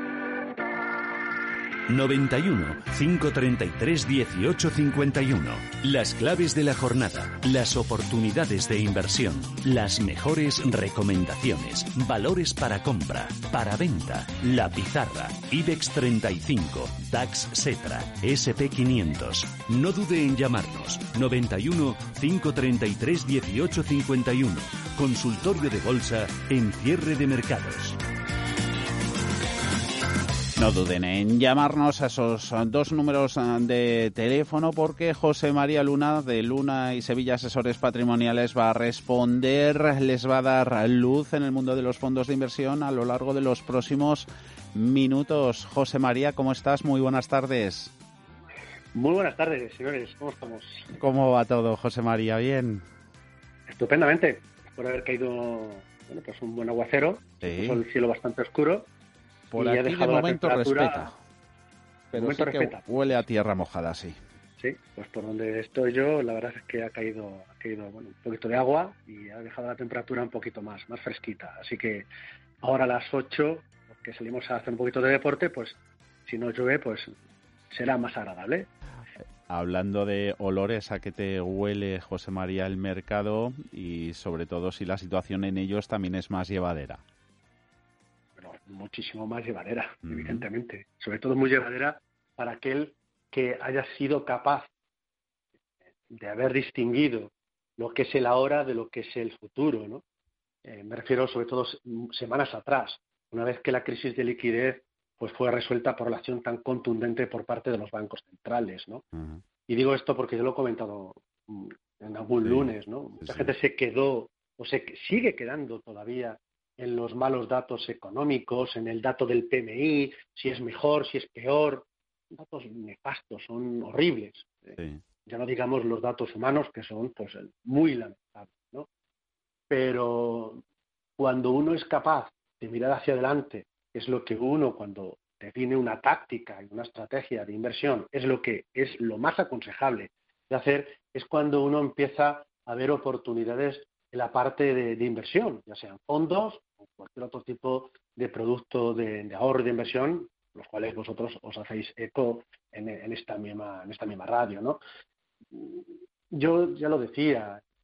91 533 1851. Las claves de la jornada, las oportunidades de inversión, las mejores recomendaciones, valores para compra, para venta, la pizarra, IBEX 35, DAX Setra, SP 500. No dude en llamarnos. 91 533 1851. Consultorio de bolsa en cierre de mercados. No duden en llamarnos a esos dos números de teléfono porque José María Luna de Luna y Sevilla Asesores Patrimoniales va a responder, les va a dar luz en el mundo de los fondos de inversión a lo largo de los próximos minutos. José María, ¿cómo estás? Muy buenas tardes. Muy buenas tardes, señores. ¿Cómo estamos? ¿Cómo va todo, José María? ¿Bien? Estupendamente. Por haber caído bueno, pues un buen aguacero, sí. el cielo bastante oscuro por aquí de momento respeta. Pero sé que huele a tierra mojada, sí. Sí, pues por donde estoy yo, la verdad es que ha caído, ha caído bueno, un poquito de agua y ha dejado la temperatura un poquito más, más fresquita. Así que ahora a las 8, que salimos a hacer un poquito de deporte, pues si no llueve, pues será más agradable. Hablando de olores, ¿a qué te huele, José María, el mercado? Y sobre todo si la situación en ellos también es más llevadera muchísimo más llevadera, evidentemente. Sobre todo muy llevadera para aquel que haya sido capaz de haber distinguido lo que es el ahora de lo que es el futuro, ¿no? Eh, me refiero sobre todo semanas atrás, una vez que la crisis de liquidez pues fue resuelta por la acción tan contundente por parte de los bancos centrales, ¿no? Y digo esto porque yo lo he comentado mm, en algún lunes, ¿no? Mucha gente se quedó o se sigue quedando todavía en los malos datos económicos, en el dato del PMI, si es mejor, si es peor, datos nefastos, son horribles. Ya no digamos los datos humanos que son pues muy lamentables, ¿no? Pero cuando uno es capaz de mirar hacia adelante, es lo que uno cuando define una táctica y una estrategia de inversión, es lo que es lo más aconsejable de hacer, es cuando uno empieza a ver oportunidades en la parte de, inversión, ya sean fondos o cualquier otro tipo de producto de, ahorro y de inversión, los cuales vosotros os hacéis eco en, esta, misma, en esta misma radio. ¿no? Yo ya lo decía,